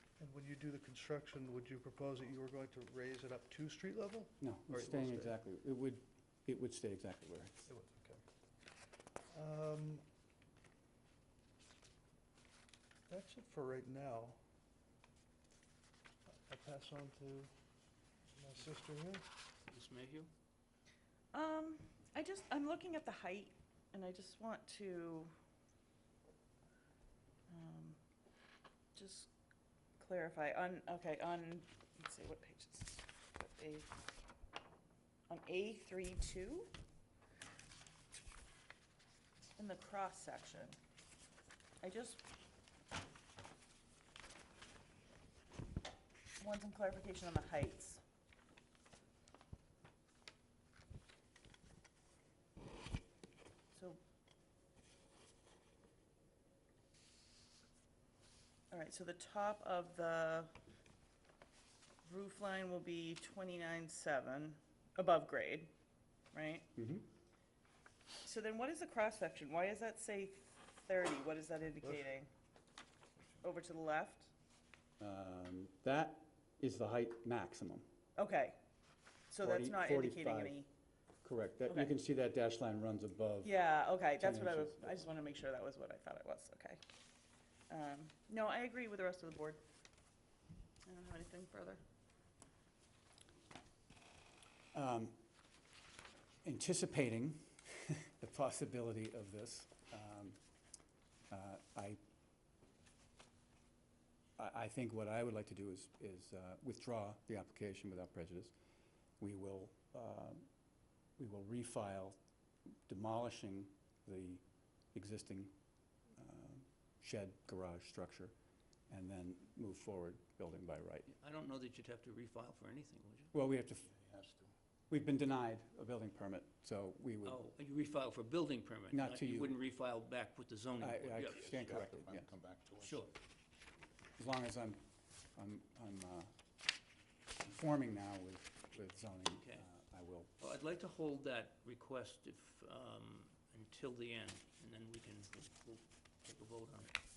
And when you do the construction, would you propose that you were going to raise it up to street level? No, Or it will it's staying stay. exactly, it would, it would stay exactly where. it is. It would, okay. Um, That's it for right now. I- I'll pass on to my sister here. Ms. Mayhew? Um, I just, I'm looking at the height, and I just want to, um, just clarify, on, okay, on, let's see, what page is, what page? On A three two? In the cross section. I just want some clarification on the heights. So. All right, so the top of the roof line will be twenty-nine seven, above grade, right? Mhm. So then what is the cross-section? Why does that say thirty? What is that indicating? Over to the left? Um, That is the height maximum, Okay, so that's 40 not indicating 45. any, correct. That, you Okay. can see that dash line runs above. yeah, okay, that's 10 what I was, inches. I just wanna make sure that was what I thought it was, okay. Um, no, I agree with the rest of the board. I don't have anything further. Um, Anticipating the possibility of this, um, uh, I, I, I think what I would like to do is, is uh, withdraw the application without prejudice. We will, um, we will refile demolishing the existing um, shed garage structure and then move forward building by right. I don't know that you'd have to refile for anything, would you? Well, we have to, we've been denied a building permit, so we would, Oh, you refile for building permit. Not to you. You wouldn't refile back with the zoning. I- board. I Yeah, stand corrected, yeah. Come back to us. Sure. As long as I'm, I'm, I'm uh, conforming now with, with zoning, Okay. uh, I will. Well, I'd like to hold that request if, um, until the end, and then we can, we'll- we'll take a vote on it.